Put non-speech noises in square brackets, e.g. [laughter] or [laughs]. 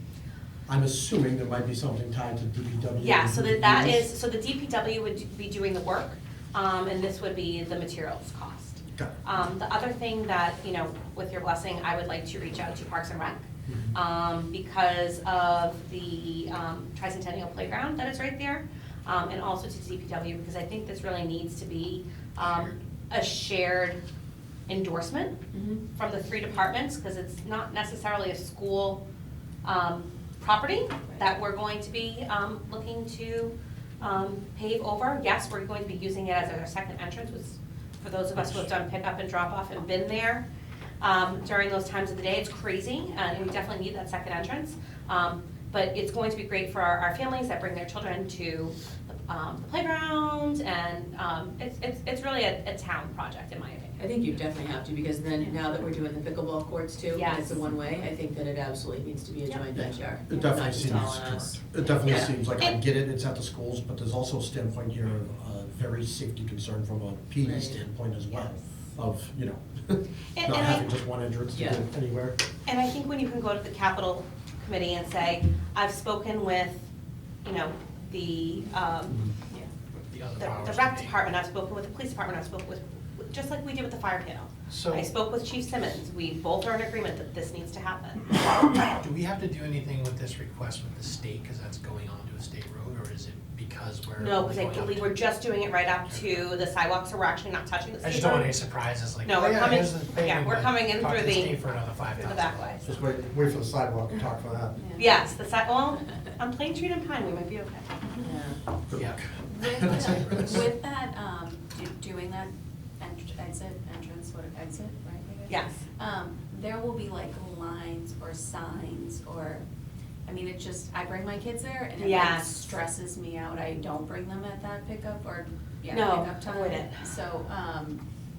I'm assuming there might be something tied to E. DPW. Yeah, so that, that is, so the DPW would be doing the work, um, and this would be the materials cost. Got it. Um, the other thing that, you know, with your blessing, I would like to reach out to Parks and Rec, Mhm. um, because of the, um, tricentennial playground that is right there, um, and also to DPW, because I think this really needs to be, um, a shared endorsement from the three departments, because it's not necessarily a school um, property that we're going to be um, looking to um, pave over. Yes, we're going to be using it as our second entrance, which for those of us who have done pickup and drop-off and been there um, during those times of the day, it's crazy, uh, and we definitely need that second entrance. Um, But it's going to be great for our our families that bring their children to um, the playground, and um, it's- it's it's really a a town project, in my opinion. I think you definitely have to, because then, now that we're doing the pickleball courts too, and it's a Yes. one-way, I think that it absolutely needs to be a Yep. joint Yeah. venture. It not definitely just seems, all on us. correct. it definitely Yeah. seems like, I get it, it's at the schools, but there's also a standpoint here of uh, very safety concern from a PD Right. standpoint as well, Yes. of, you know, [laughs] and not I- having just one entrance to Yeah. get anywhere. And I think when you can go to the capital committee and say, I've spoken with, you know, the, um, The the other the powers rec that be. department, I've spoken with the police department, I've spoken with, just like we did with the fire panel. So- I spoke with Chief Simmons, we both are in agreement that this needs to happen. Do we have to do anything with this request with the state, because that's going on to a state road, or is it because we're? No, because I going up believe to- we're just doing it right up to the sidewalk, so we're actually not touching the I just street don't want any road surprises, like, No, oh we're yeah, coming- here's the thing. yeah, we're but coming in talk to through the- state for another five for the thousand. back way. Just wait, wait for the sidewalk and talk for that. Yes, the sidewalk, on Plain Street and Pine, we might be okay. Yeah. Good Yeah. luck. [laughs] With that, with that, um, do- doing that entr- exit, entrance, what, exit, right? I guess? Yes. Um, there will be like lines or signs or, I mean, it just, I bring my kids there and it like Yes. stresses me out. I don't bring them at that pickup or, yeah, No, pickup time. avoid it. So, um,